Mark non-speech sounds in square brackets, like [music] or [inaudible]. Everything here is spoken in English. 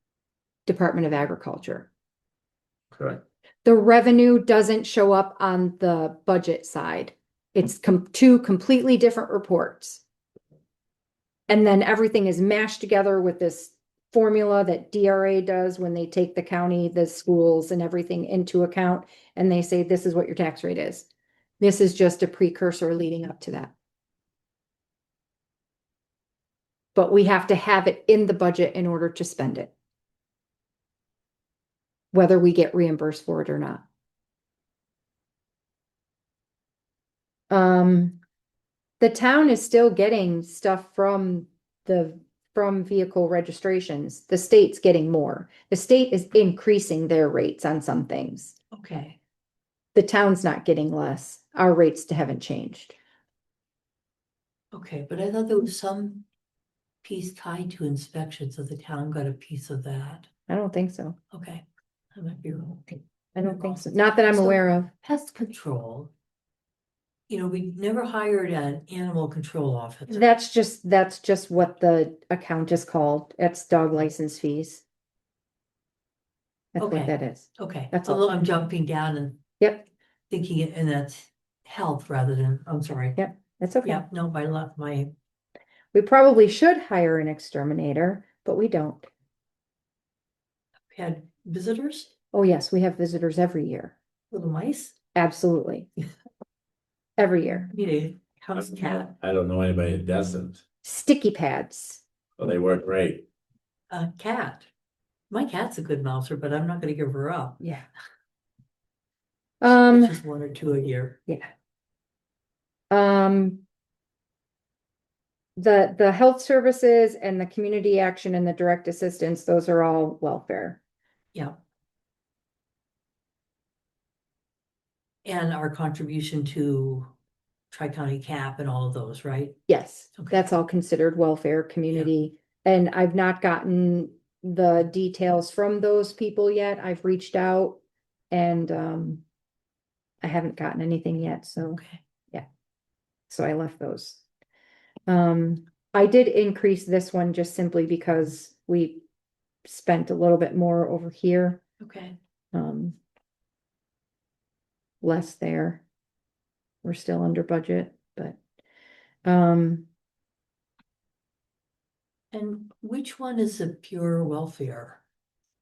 Department of Agriculture. Okay, The revenue doesn't show up on the budget side. It's com- two completely different reports. And then everything is mashed together with this formula that DRA does when they take the county, the schools and everything into account. And they say, this is what your tax rate is. This is just a precursor leading up to that. But we have to have it in the budget in order to spend it. Whether we get reimbursed for it or not. Um, the town is still getting stuff from the, from vehicle registrations. The state's getting more. The state is increasing their rates on some things. Okay, The town's not getting less. Our rates haven't changed. okay, but I thought there was some piece tied to inspection, so the town got a piece of that. I don't think so. Okay, I might be wrong. I don't think so. Not that I'm So- aware of. Pest control. You know, we never hired an animal control officer. That's just, that's just what the account is called. It's dog license fees. That's what Okay. that is. Okay, that's all. although I'm jumping down and Yep, thinking it, and that's health rather than, I'm sorry. Yep. that's okay. Yeah, no, my left, my, We probably should hire an exterminator, but we don't. had visitors, Oh, yes, we have visitors every year. little mice, [laughs] Absolutely. Every year. need a house don't cat. I don't know anybody that doesn't, Sticky pads. Well, they work great. a cat. My cat's a good mouser, but I'm not gonna give her up. Yeah. Um. Just one or two a year. Yeah. Um. The, the health services and the community action and the direct assistance, those are all welfare. Yeah. And our contribution to Tri-County CAP and all of those, right? Yes, Okay. that's all considered welfare, community. And I've not gotten the details from those people yet. I've reached out and, um, I haven't gotten anything yet, so. Okay. So I left those. Um, I did increase this one just simply because we spent a little bit more over here, Okay. um. Less there. We're still under budget, but, um, And which one is the pure welfare?